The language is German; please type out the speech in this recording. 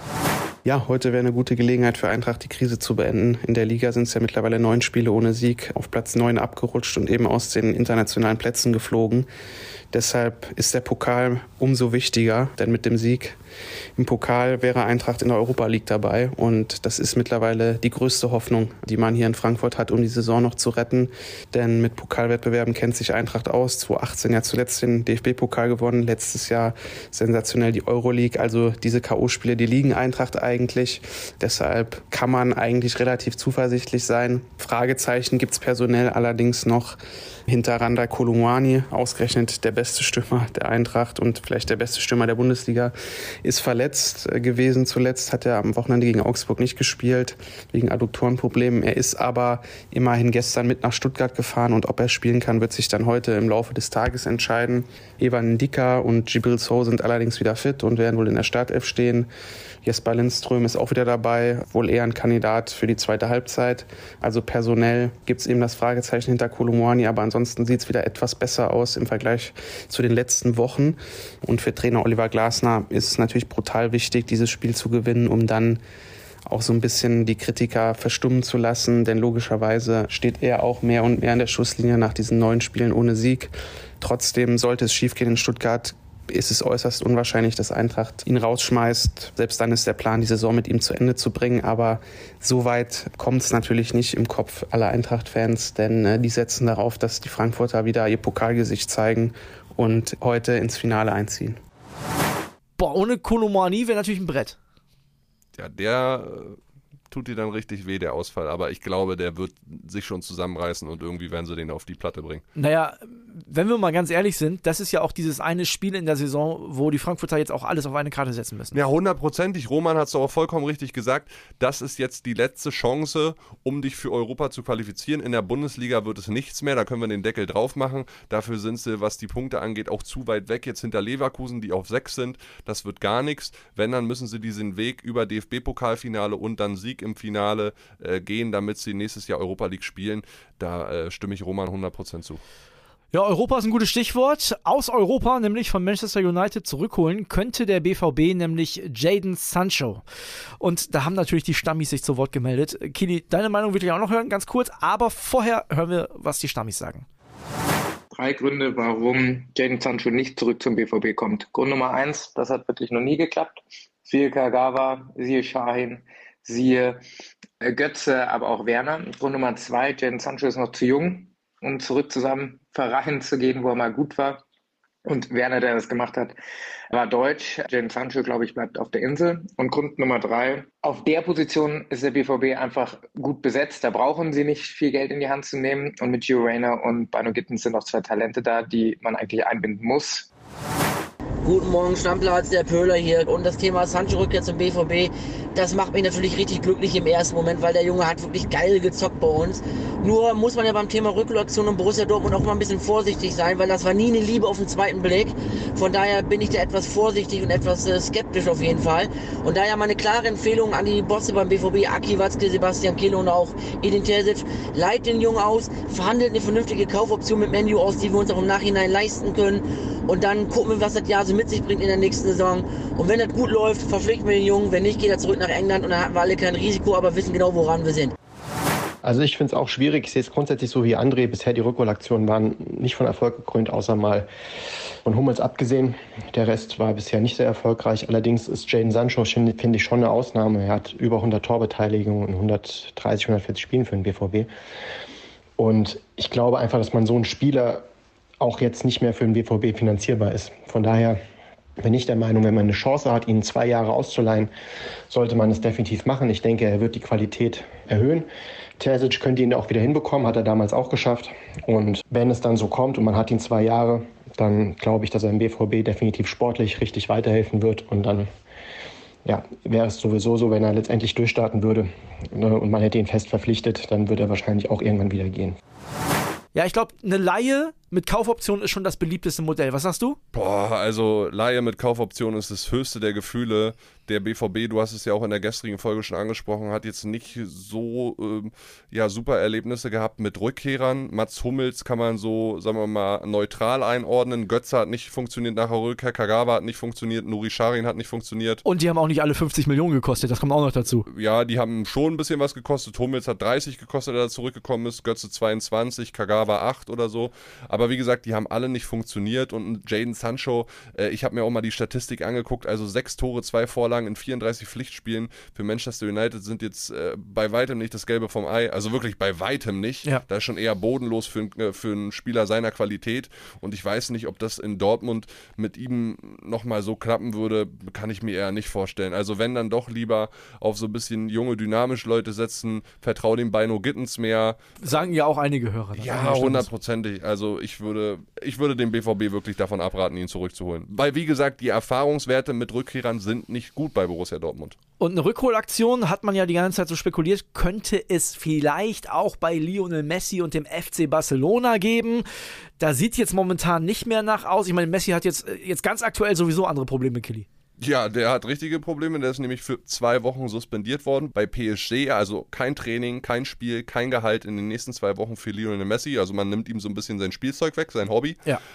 Ja, heute wäre eine gute Gelegenheit für Eintracht, die Krise zu beenden. In der Liga sind es ja mittlerweile neun Spiele ohne Sieg, auf Platz neun abgerutscht und eben aus den internationalen Plätzen geflogen. Deshalb ist der Pokal umso wichtiger, denn mit dem Sieg im Pokal wäre Eintracht in der Europa League dabei und das ist mittlerweile die größte Hoffnung, die man hier in Frankfurt hat, um die Saison noch zu retten. Denn mit Pokalwettbewerben kennt sich Eintracht aus. 2018 ja zuletzt den DFB-Pokal gewonnen, letztes Jahr sensationell die Euroleague. Also diese K.O.-Spiele, die liegen Eintracht eigentlich. Deshalb kann man eigentlich relativ zuversichtlich sein. Fragezeichen gibt es personell allerdings noch hinter Randa Kolumani, ausgerechnet der beste Stürmer der Eintracht und vielleicht der beste Stürmer der Bundesliga, ist verletzt äh, gewesen. Zuletzt hat er am Wochenende gegen Augsburg nicht gespielt, wegen Adduktorenproblemen. Er ist aber immerhin gestern mit nach Stuttgart gefahren und ob er spielen kann, wird sich dann heute im Laufe des Tages entscheiden. Evan Dicker und Gibril So sind allerdings wieder fit und werden wohl in der Startelf stehen. Jesper Lindström ist auch wieder dabei, wohl eher ein Kandidat für die zweite Halbzeit. Also personell gibt es eben das Fragezeichen hinter Kolumani, aber ansonsten sieht es wieder etwas besser aus im Vergleich zu den letzten Wochen. Und für Trainer Oliver Glasner ist es natürlich brutal wichtig, dieses Spiel zu gewinnen, um dann auch so ein bisschen die Kritiker verstummen zu lassen, denn logischerweise steht er auch mehr und mehr in der Schusslinie nach diesen neun Spielen ohne Sieg. Trotzdem sollte es schiefgehen in Stuttgart, ist es äußerst unwahrscheinlich, dass Eintracht ihn rausschmeißt. Selbst dann ist der Plan, die Saison mit ihm zu Ende zu bringen. Aber so weit kommt es natürlich nicht im Kopf aller Eintracht-Fans, denn äh, die setzen darauf, dass die Frankfurter wieder ihr Pokalgesicht zeigen und heute ins Finale einziehen. Boah, ohne Kolomani wäre natürlich ein Brett. Ja, der äh, tut dir dann richtig weh, der Ausfall. Aber ich glaube, der wird sich schon zusammenreißen und irgendwie werden sie den auf die Platte bringen. Naja, wenn wir mal ganz ehrlich sind, das ist ja auch dieses eine Spiel in der Saison, wo die Frankfurter jetzt auch alles auf eine Karte setzen müssen. Ja, hundertprozentig. Roman hat es auch vollkommen richtig gesagt. Das ist jetzt die letzte Chance, um dich für Europa zu qualifizieren. In der Bundesliga wird es nichts mehr. Da können wir den Deckel drauf machen. Dafür sind sie, was die Punkte angeht, auch zu weit weg. Jetzt hinter Leverkusen, die auf sechs sind. Das wird gar nichts. Wenn, dann müssen sie diesen Weg über DFB-Pokalfinale und dann Sieg im Finale äh, gehen, damit sie nächstes Jahr Europa League spielen. Da äh, stimme ich Roman 100% zu. Ja, Europa ist ein gutes Stichwort. Aus Europa, nämlich von Manchester United zurückholen, könnte der BVB nämlich Jaden Sancho. Und da haben natürlich die Stammis sich zu Wort gemeldet. Kili, deine Meinung will ich auch noch hören, ganz kurz. Aber vorher hören wir, was die Stammis sagen. Drei Gründe, warum Jaden Sancho nicht zurück zum BVB kommt. Grund Nummer eins, das hat wirklich noch nie geklappt. Siehe Kagawa, siehe Shahin, siehe äh, Götze, aber auch Werner. Grund Nummer zwei, Jadon Sancho ist noch zu jung, um zurück zusammen Verein zu gehen, wo er mal gut war. Und Werner, der das gemacht hat, war deutsch. Jadon Sancho, glaube ich, bleibt auf der Insel. Und Grund Nummer drei, auf der Position ist der BVB einfach gut besetzt. Da brauchen sie nicht viel Geld in die Hand zu nehmen. Und mit Gio Reyna und Bino Gittens sind noch zwei Talente da, die man eigentlich einbinden muss. Guten Morgen, Stammplatz, der Pöhler hier. Und das Thema Sancho Rückkehr zum BVB, das macht mich natürlich richtig glücklich im ersten Moment, weil der Junge hat wirklich geil gezockt bei uns. Nur muss man ja beim Thema Rücklokation und Borussia Dortmund auch mal ein bisschen vorsichtig sein, weil das war nie eine Liebe auf den zweiten Blick. Von daher bin ich da etwas vorsichtig und etwas äh, skeptisch auf jeden Fall. Und daher meine klare Empfehlung an die Bosse beim BVB, Aki Watzke, Sebastian Kehl und auch Edin Terzic, leiht den Jungen aus, verhandelt eine vernünftige Kaufoption mit Menu aus, die wir uns auch im Nachhinein leisten können. Und dann gucken wir, was das Jahr so mit sich bringt in der nächsten Saison. Und wenn das gut läuft, verpflichten wir den Jungen. Wenn nicht, geht er zurück nach England und dann hatten wir alle kein Risiko, aber wissen genau, woran wir sind. Also ich finde es auch schwierig. Ich sehe es grundsätzlich so wie André. Bisher die Rückholaktionen waren nicht von Erfolg gekrönt, außer mal von Hummels abgesehen. Der Rest war bisher nicht sehr erfolgreich. Allerdings ist Jaden Sancho, finde ich, schon eine Ausnahme. Er hat über 100 Torbeteiligungen in 130, 140 Spielen für den BVB. Und ich glaube einfach, dass man so einen Spieler auch jetzt nicht mehr für den BVB finanzierbar ist. Von daher bin ich der Meinung, wenn man eine Chance hat, ihn zwei Jahre auszuleihen, sollte man es definitiv machen. Ich denke, er wird die Qualität erhöhen. Terzic könnte ihn auch wieder hinbekommen, hat er damals auch geschafft. Und wenn es dann so kommt und man hat ihn zwei Jahre, dann glaube ich, dass er im BVB definitiv sportlich richtig weiterhelfen wird. Und dann ja, wäre es sowieso so, wenn er letztendlich durchstarten würde ne, und man hätte ihn fest verpflichtet, dann würde er wahrscheinlich auch irgendwann wieder gehen. Ja, ich glaube, eine Laie mit Kaufoption ist schon das beliebteste Modell. Was sagst du? Boah, also Laie mit Kaufoption ist das höchste der Gefühle der BVB, du hast es ja auch in der gestrigen Folge schon angesprochen, hat jetzt nicht so ähm, ja, super Erlebnisse gehabt mit Rückkehrern. Mats Hummels kann man so, sagen wir mal, neutral einordnen. Götze hat nicht funktioniert nach der Rückkehr, Kagawa hat nicht funktioniert, Nuri Sarin hat nicht funktioniert. Und die haben auch nicht alle 50 Millionen gekostet, das kommt auch noch dazu. Ja, die haben schon ein bisschen was gekostet. Hummels hat 30 gekostet, als er zurückgekommen ist, Götze 22, Kagawa 8 oder so. Aber wie gesagt, die haben alle nicht funktioniert und Jaden Sancho, äh, ich habe mir auch mal die Statistik angeguckt, also sechs Tore, zwei Vorlagen in 34 Pflichtspielen für Manchester United sind jetzt äh, bei weitem nicht das Gelbe vom Ei. Also wirklich bei weitem nicht. Ja. Da ist schon eher bodenlos für, äh, für einen Spieler seiner Qualität. Und ich weiß nicht, ob das in Dortmund mit ihm nochmal so klappen würde, kann ich mir eher nicht vorstellen. Also wenn dann doch lieber auf so ein bisschen junge, dynamische Leute setzen, vertraue dem Beino Gittens mehr. Sagen ja auch einige Hörer. Ja, hundertprozentig. Also ich würde, ich würde dem BVB wirklich davon abraten, ihn zurückzuholen. Weil, wie gesagt, die Erfahrungswerte mit Rückkehrern sind nicht gut bei Borussia Dortmund. Und eine Rückholaktion hat man ja die ganze Zeit so spekuliert, könnte es vielleicht auch bei Lionel Messi und dem FC Barcelona geben. Da sieht jetzt momentan nicht mehr nach aus. Ich meine, Messi hat jetzt, jetzt ganz aktuell sowieso andere Probleme, Killy. Ja, der hat richtige Probleme. Der ist nämlich für zwei Wochen suspendiert worden bei PSG. Also kein Training, kein Spiel, kein Gehalt in den nächsten zwei Wochen für Lionel Messi. Also man nimmt ihm so ein bisschen sein Spielzeug weg, sein Hobby. Ja.